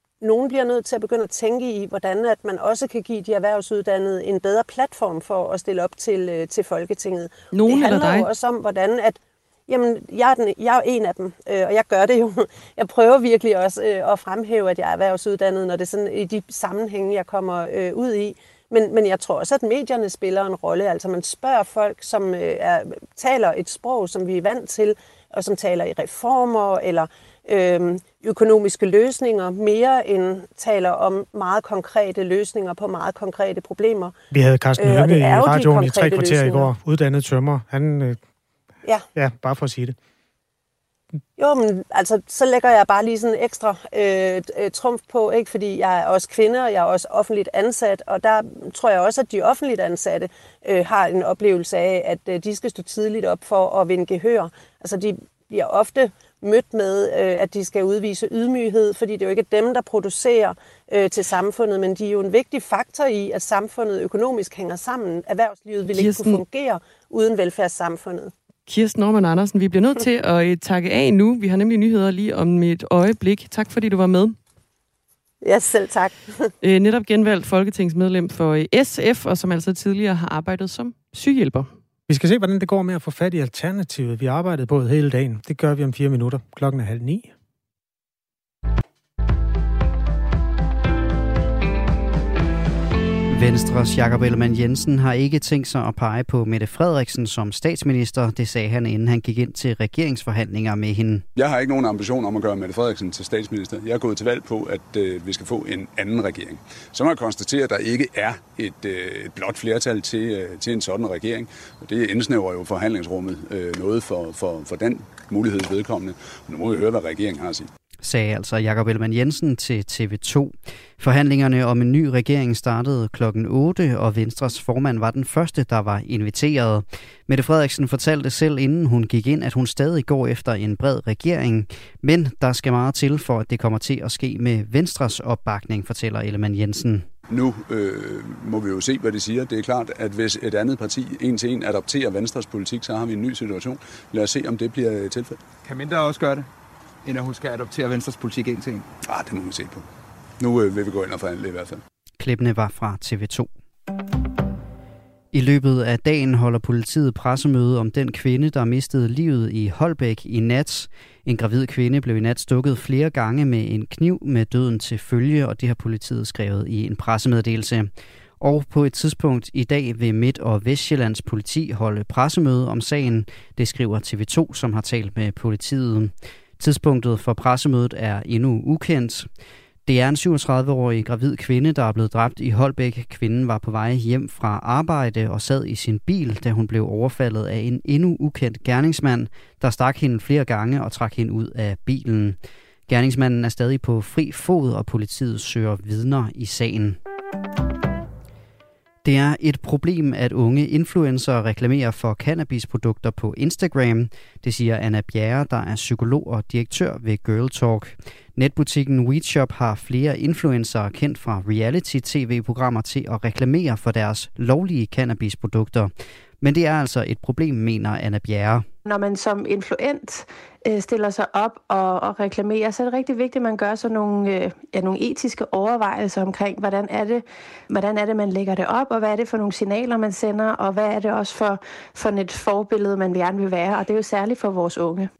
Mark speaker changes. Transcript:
Speaker 1: nogen bliver nødt til at begynde at tænke i, hvordan at man også kan give de erhvervsuddannede en bedre platform for at stille op til, øh, til Folketinget.
Speaker 2: Nogen
Speaker 1: det
Speaker 2: eller
Speaker 1: handler
Speaker 2: dig?
Speaker 1: jo også om, hvordan at Jamen, jeg er, den, jeg er en af dem, øh, og jeg gør det jo. Jeg prøver virkelig også øh, at fremhæve, at jeg er erhvervsuddannet, når det er sådan i de sammenhænge, jeg kommer øh, ud i. Men, men jeg tror også, at medierne spiller en rolle. Altså man spørger folk, som øh, er, taler et sprog, som vi er vant til, og som taler i reformer eller øh, økonomiske løsninger, mere end taler om meget konkrete løsninger på meget konkrete problemer.
Speaker 3: Vi havde Carsten
Speaker 1: Øh,
Speaker 3: Hønge
Speaker 1: det
Speaker 3: i radioen i tre kvarter i
Speaker 1: løsninger.
Speaker 3: går, uddannet tømmer. Han, øh,
Speaker 1: Ja.
Speaker 3: ja, bare for at sige det.
Speaker 1: Jo, men altså, så lægger jeg bare lige sådan en ekstra øh, øh, trumf på, ikke? fordi jeg er også kvinde, og jeg er også offentligt ansat, og der tror jeg også, at de offentligt ansatte øh, har en oplevelse af, at øh, de skal stå tidligt op for at vinde gehør. Altså, de bliver ofte mødt med, øh, at de skal udvise ydmyghed, fordi det er jo ikke dem, der producerer øh, til samfundet, men de er jo en vigtig faktor i, at samfundet økonomisk hænger sammen. Erhvervslivet vil ikke kunne fungere uden velfærdssamfundet.
Speaker 2: Kirsten Norman Andersen, vi bliver nødt til at øh, takke af nu. Vi har nemlig nyheder lige om et øjeblik. Tak fordi du var med.
Speaker 1: Ja, selv tak.
Speaker 2: øh, netop genvalgt folketingsmedlem for øh, SF, og som altså tidligere har arbejdet som sygehjælper.
Speaker 3: Vi skal se, hvordan det går med at få fat i alternativet. Vi har arbejdet på det hele dagen. Det gør vi om fire minutter. Klokken er halv ni.
Speaker 4: Venstres Jakob Ellemann Jensen har ikke tænkt sig at pege på Mette Frederiksen som statsminister. Det sagde han, inden han gik ind til regeringsforhandlinger med hende.
Speaker 5: Jeg har ikke nogen ambition om at gøre Mette Frederiksen til statsminister. Jeg er gået til valg på, at øh, vi skal få en anden regering. Så må jeg konstatere, at der ikke er et, øh, et blot flertal til, øh, til en sådan regering. Og det indsnæver jo forhandlingsrummet øh, noget for, for, for den mulighed vedkommende. Nu må vi høre, hvad regeringen har at sige
Speaker 4: sagde altså Jakob Ellemann Jensen til TV2. Forhandlingerne om en ny regering startede klokken 8, og Venstres formand var den første, der var inviteret. Mette Frederiksen fortalte selv, inden hun gik ind, at hun stadig går efter en bred regering, men der skal meget til for, at det kommer til at ske med Venstres opbakning, fortæller Ellemann Jensen.
Speaker 5: Nu øh, må vi jo se, hvad de siger. Det er klart, at hvis et andet parti en til en adopterer Venstres politik, så har vi en ny situation. Lad os se, om det bliver tilfældet.
Speaker 6: Kan mindre også gøre det? End at hun skal adoptere Venstres politik en til en?
Speaker 5: Ah, det må vi se på. Nu øh, vil vi gå ind og forhandle i hvert fald.
Speaker 4: Klippene var fra TV2. I løbet af dagen holder politiet pressemøde om den kvinde, der mistede livet i Holbæk i nat. En gravid kvinde blev i nat stukket flere gange med en kniv med døden til følge, og det har politiet skrevet i en pressemeddelelse. Og på et tidspunkt i dag vil Midt- og Vestjyllands politi holde pressemøde om sagen. Det skriver TV2, som har talt med politiet. Tidspunktet for pressemødet er endnu ukendt. Det er en 37-årig gravid kvinde, der er blevet dræbt i Holbæk. Kvinden var på vej hjem fra arbejde og sad i sin bil, da hun blev overfaldet af en endnu ukendt gerningsmand, der stak hende flere gange og trak hende ud af bilen. Gerningsmanden er stadig på fri fod, og politiet søger vidner i sagen. Det er et problem, at unge influencer reklamerer for cannabisprodukter på Instagram. Det siger Anna Bjerre, der er psykolog og direktør ved Girl Talk. Netbutikken WeShop har flere influencer kendt fra reality-tv-programmer til at reklamere for deres lovlige cannabisprodukter. Men det er altså et problem, mener Anna Bjerre.
Speaker 7: Når man som influent øh, stiller sig op og, og reklamerer, så er det rigtig vigtigt, at man gør sådan nogle, øh, ja, nogle etiske overvejelser omkring, hvordan er, det, hvordan er det, man lægger det op, og hvad er det for nogle signaler, man sender, og hvad er det også for, for et forbillede, man gerne vil være. Og det er jo særligt for vores unge.